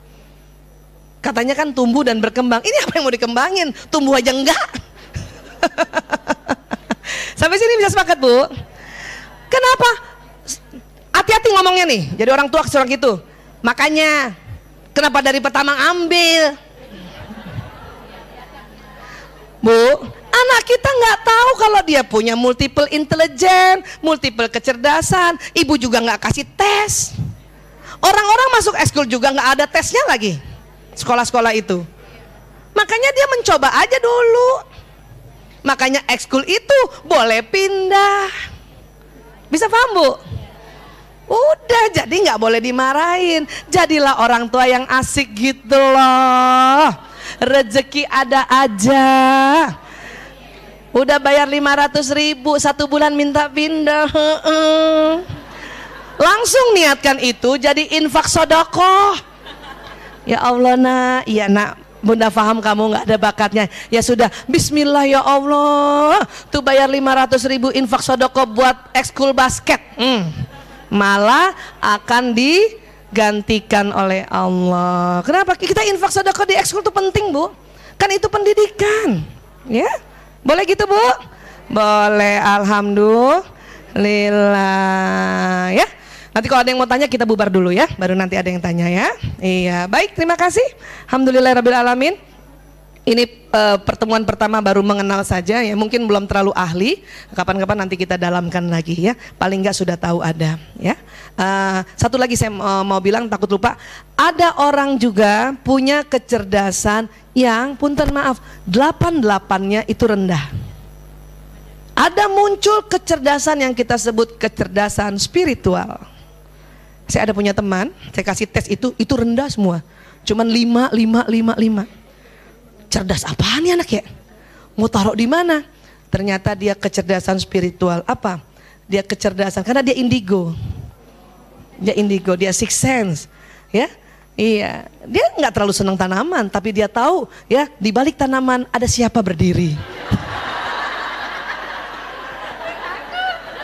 Katanya kan tumbuh dan berkembang. Ini apa yang mau dikembangin? Tumbuh aja enggak. Sampai sini bisa sepakat bu? Kenapa? Hati-hati ngomongnya nih. Jadi orang tua seorang gitu. Makanya kenapa dari pertama ambil? Bu, anak kita nggak tahu kalau dia punya multiple intelijen, multiple kecerdasan. Ibu juga nggak kasih tes. Orang-orang masuk ekskul juga nggak ada tesnya lagi. Sekolah-sekolah itu. Makanya dia mencoba aja dulu. Makanya ekskul itu boleh pindah. Bisa paham bu? Udah jadi nggak boleh dimarahin. Jadilah orang tua yang asik gitu loh. Rezeki ada aja. Udah bayar 500 ribu satu bulan minta pindah. Langsung niatkan itu jadi infak sodoko. Ya Allah nak, iya nak, Bunda paham kamu nggak ada bakatnya. Ya sudah, Bismillah ya Allah. Tuh bayar 500 ribu infak sodoko buat ekskul basket. Hmm. Malah akan digantikan oleh Allah. Kenapa? Kita infak sodoko di ekskul itu penting bu. Kan itu pendidikan. Ya, boleh gitu bu? Boleh, Alhamdulillah. Ya. Nanti kalau ada yang mau tanya kita bubar dulu ya, baru nanti ada yang tanya ya. Iya, baik terima kasih. Alhamdulillah Rabbil Alamin. Ini uh, pertemuan pertama baru mengenal saja ya, mungkin belum terlalu ahli. Kapan-kapan nanti kita dalamkan lagi ya. Paling nggak sudah tahu ada ya. Uh, satu lagi saya uh, mau bilang takut lupa, ada orang juga punya kecerdasan yang punten maaf, delapan delapannya itu rendah. Ada muncul kecerdasan yang kita sebut kecerdasan spiritual. Saya ada punya teman, saya kasih tes itu, itu rendah semua. Cuman lima, lima, lima, lima. Cerdas apaan nih anak ya? Mau taruh di mana? Ternyata dia kecerdasan spiritual. Apa? Dia kecerdasan, karena dia indigo. Dia indigo, dia six sense. Ya, Iya, dia nggak terlalu senang tanaman, tapi dia tahu ya di balik tanaman ada siapa berdiri.